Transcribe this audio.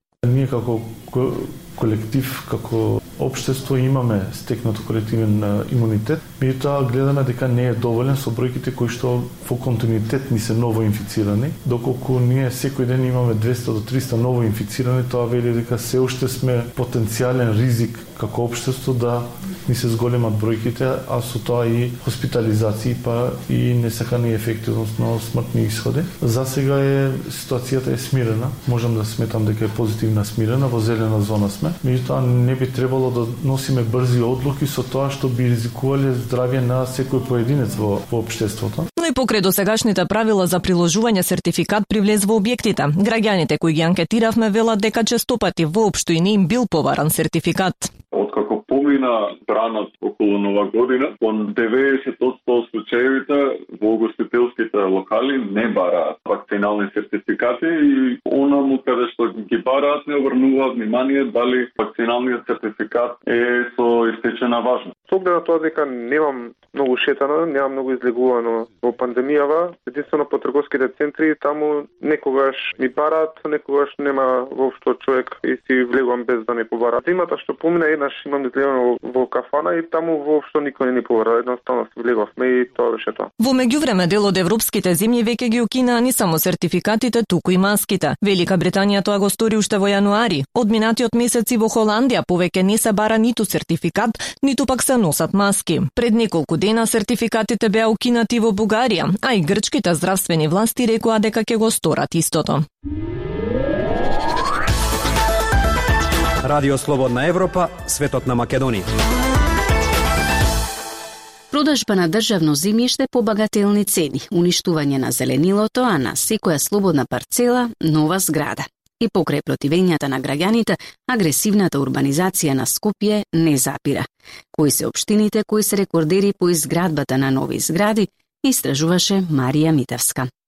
Ние како колектив, како општество имаме стекнато колективен имунитет, меѓутоа гледаме дека не е доволен со бројките кои што во континуитет ни се ново инфицирани, доколку ние секој ден имаме 200 до 300 ново инфицирани, тоа вели дека се уште сме потенцијален ризик како општество да ни се зголемат бројките, а со тоа и хоспитализации, па и несакани ефекти, односно смртни исходи. За сега е ситуацијата е смирена. Можам да сметам дека е позитивна смирена, во зелена зона сме. Меѓутоа не би требало да носиме брзи одлуки со тоа што би ризикувале здравје на секој поединец во, во општеството. Но и покрај досегашните правила за приложување сертификат при влез во објектите, граѓаните кои ги анкетиравме велат дека честопати воопшто и не им бил поваран сертификат На бранот околу нова година, кон 90% од случаевите во гостителските локали не бараат вакцинални сертификати и онаму каде што ги бараат не обрнуваат внимание дали вакциналниот сертификат е со истечена важност оглед на тоа дека немам многу шетано, немам многу излегувано во пандемијава, единствено по трговските центри, таму некогаш ми парат, некогаш нема воопшто човек и си влегувам без да не побара. Зимата што помина еднаш имам излегувано во, кафана и таму воопшто никој не ни побара, едноставно си влегувавме и тоа беше тоа. Во меѓувреме дел од европските земји веќе ги укинаа не само сертификатите, туку и маските. Велика Британија тоа го стори уште во јануари. Од минатиот месец и во Холандија повеќе не се бара ниту сертификат, ниту пак се носат маски. Пред неколку дена сертификатите беа укинати во Бугарија, а и грчките здравствени власти рекоа дека ќе го сторат истото. Радио Слободна Европа, светот на Македонија. Продажба на државно земјиште по багателни цени, уништување на зеленилото, а на секоја слободна парцела нова зграда. И покрај противењата на граѓаните, агресивната урбанизација на Скопје не запира. Кои се општините кои се рекордери по изградбата на нови згради, истражуваше Марија Митевска.